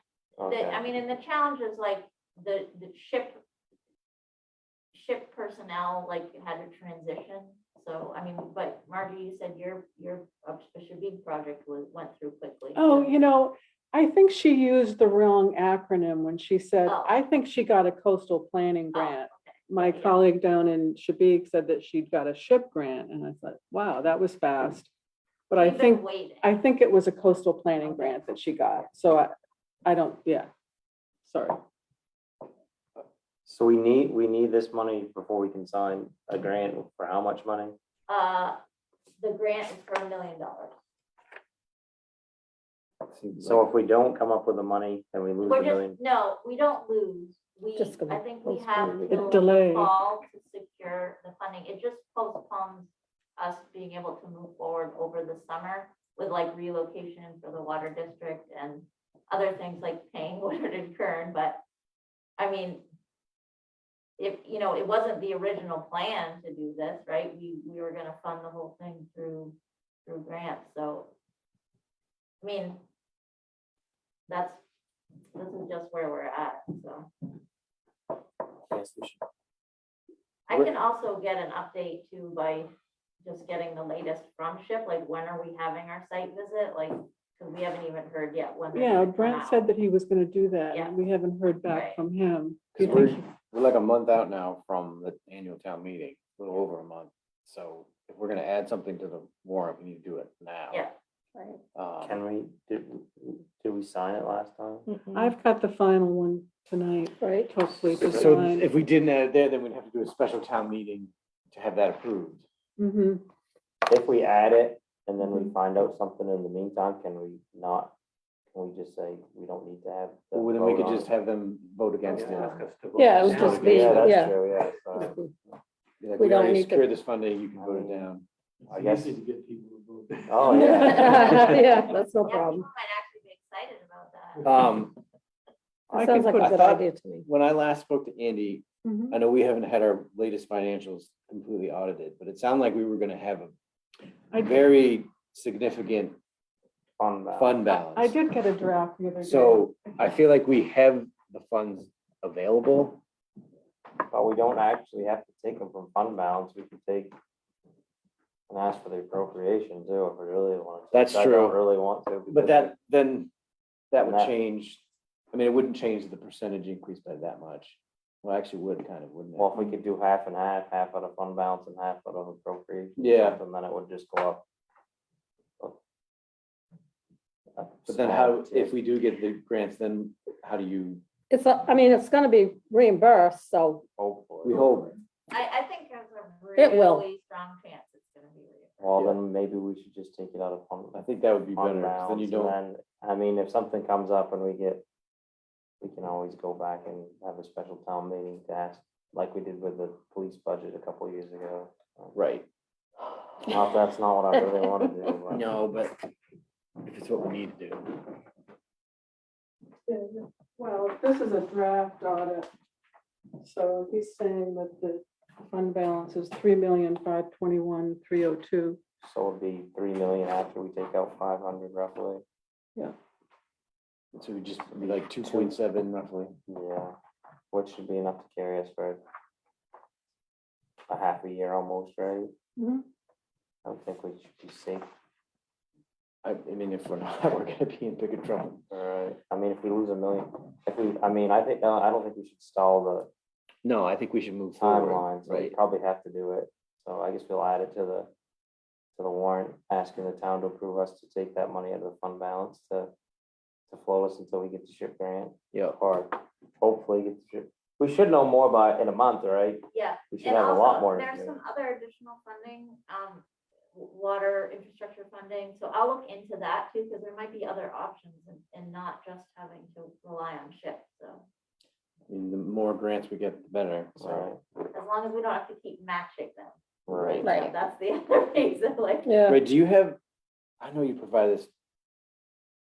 the, I Okay, mean, and the challenge is like the, the ship. Ship personnel like had to transition, so I mean, but Margie, you said your, your Shabig project was, went through quickly. Oh, so- you know, I think she used the wrong acronym when she said, Oh. I think she got a coastal planning Oh, grant. My Yeah. colleague down in Shabik said that she'd got a ship grant, and I thought, wow, that was fast. But I You've been think, waiting. I think it was a coastal planning Okay. grant that she got, so I, I don't, yeah, sorry. so we need, we need this money before we can sign a grant for how much money? Uh, the grant is for a million dollars. Seems So like- if we don't come up with the money, then we lose We're the just, million. no, we don't lose. We, Just go I back. think we Let's have go. It till the delayed. fall to secure the funding. It just postpones us being able to move forward over the summer with like relocation for the water district and other things like paying Woodard and Kern, but I mean, if, you know, it wasn't the original plan to do this, right? We, we were gonna fund the whole thing through, through grants, so. I mean, that's, this is just where we're at, so. Yes, we should. I Right. can also get an update too by just getting the latest from SHIP, like when are we having our site visit, like, because we haven't even heard yet when. they're Yeah, gonna come Brent out. said that he was gonna do that, Yeah. and we haven't heard Right. back from him. Do 'cause you We're think- we're like a month out now from the annual town meeting, a little over a month. So if we're gonna add something to the warrant, we need to do it now. Yeah. Right. Um, Can we, did, did we sign it last time? Mm-hmm. Mhm. I've got the final one tonight, Right, hopefully. to So sign. if we didn't add it there, then we'd have to do a special town meeting to have that approved. Mhm. If we add it and then Mm-hmm. we find out something in the meantime, can we not, can we just say we don't need to have? the Well, then we vote could on just have them vote against it. Yeah, it was it? just be- Yeah, yeah. that's true, yeah, sorry. Be like, We We don't already need to- secured this funding, you can vote it down. I It's guess- easy to get people to vote. Oh, yeah. Yeah, that's no Yeah, people problem. might actually be excited about that. Um, I That sounds can like put- I a good thought- idea to me. when I last spoke to Andy, Mhm. I know we haven't had our latest financials completely audited, but it sounded like we were gonna have I a did- very significant Fun map. fund I balance. did get a draft the other day. So I feel like we have the funds available. But we don't actually have to take them from fund balance, we can take and ask for the appropriation too, if we really want to. That's I don't true. Really want to. because But that, then, that would That- change, I mean, it wouldn't change the percentage increase by that much. Well, actually would kind of, wouldn't it? Well, if we could do half and half, half out of fund balance and half out of appropriation. or Yeah. something, Then it would just go up. But then how, if we do get the grants, then how do you, It's, a- I mean, it's gonna be reimbursed, so we Hopefully. hold, I, I think there's a It will. really strong chance it's gonna be real. Well, Yeah. then maybe we should just take it out of fund. I think that would be better, fund 'cause then you balance, don't, and then, I mean, if something comes up and we get, we can always go back and have a special town meeting to ask, like we did with the police budget a couple years ago. right. Not, if that's not what I really wanna do, but. No, but if it's what we need to do. Well, this is a draft audit. So he's saying that the fund balance is three million, five twenty-one, three oh two. So it'd be three million after we take out five hundred roughly, So we just, be like two point seven roughly. yeah, which should be enough to carry us for a half a year almost, right? I don't think we should be safe, I, I mean, if we're not, we're gonna be in bigger trouble. alright, I mean, if we lose a million, if we, I mean, I think, I don't think we should stall the No, I think we should move timeline, so we Right. probably have to do it. So I guess we'll add it to the, to the warrant, asking the town to approve us to take that money out of the fund balance to, to float us until we get the ship grant, Yeah. or hopefully get the ship. We should know more by, in a month, right? Yeah, We should and have a lot also, more. there's information. some other additional funding, um, w- water infrastructure funding, so I'll look into that too, because there might be other options and, and not just having to rely on SHIP, so. I mean, the more grants we get, the better, Right, so. As long as we don't have to keep matching them. right. you know, Right. That's the other reason, like, Yeah, Right, do you have, I know you provide this.